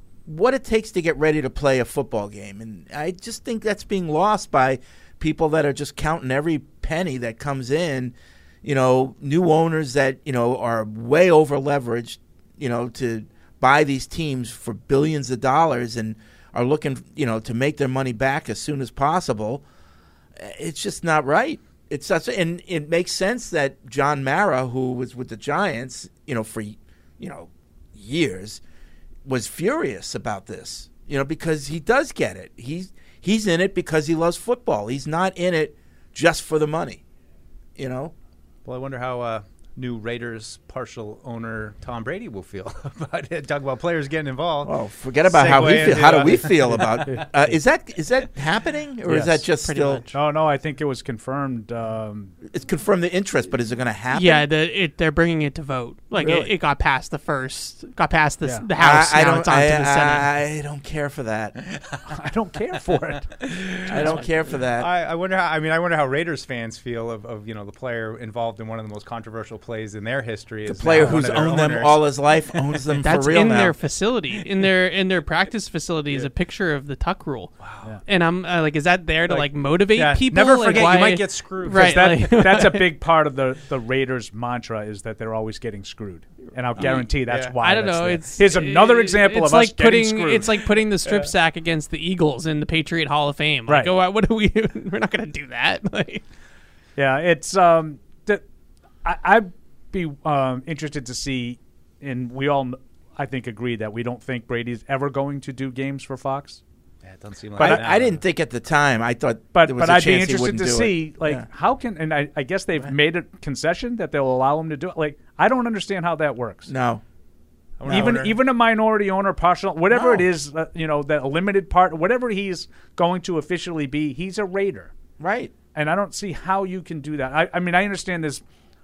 what it takes to get ready to play a football game. And I just think that's being lost by people that are just counting every penny that comes in. You know, new owners that, you know, are way over leveraged, you know, to buy these teams for billions of dollars and are looking, you know, to make their money back as soon as possible it's just not right. It's such, and it makes sense that John Mara, who was with the Giants, you know, for you know years, was furious about this. You know, because he does get it. He's he's in it because he loves football. He's not in it just for the money. You know, well, I wonder how uh, new Raiders partial owner Tom Brady will feel about it. Talk about players getting involved. Oh, forget about how we Segue feel. How into, do we uh, feel about? Uh, is that is that happening or is Yes, that just still? no, no, I think it was confirmed. Um, It's confirmed the interest, but is it going to happen? Yeah, the, it, they're bringing it to vote. Like Really? it, it got past the first, got past the, s- Yeah. the House. I, I now don't. it's on I, to the Senate. I, I don't care for that. I don't care for it. I don't care for that. I, I wonder how. I mean, I wonder how Raiders fans feel of, of you know the player involved in one of the most controversial plays in their history. The player who's owned them all his life owns them That's for real in now. their facility, in their in their practice facility is a picture of the tuck rule. Wow. And I'm uh, like, is that there to Like, like, motivate yeah, people? never Like, forget, you why- might get screwed. 'Cause Right. That, like- that's a big part of the, the Raiders' mantra is that they're always getting screwed, and I'll guarantee that's yeah. why. I don't that's know. there. It's here's another it- example it's of like us putting getting screwed. it's like putting the strip sack against the Eagles in the Patriot Hall of Fame. Like, Right. oh, what do we? We're not going to do that. Like, yeah, it's um, th- I, I'd be um, interested to see, and we all I think agree that we don't think Brady's ever going to do games for Fox. Yeah, it doesn't seem like But it now. I, I didn't think at the time. I thought, But there was but a I'd be chance he interested wouldn't to do it. see like Yeah. how can and I, I guess they've made a concession that they'll allow him to do it. Like I don't understand how that works. No, I wonder- I even wonder- even a minority owner partial whatever it No. is uh, you know that limited part whatever he's going to officially be he's a raider right? and i don't see how you can do that i, I mean i understand there's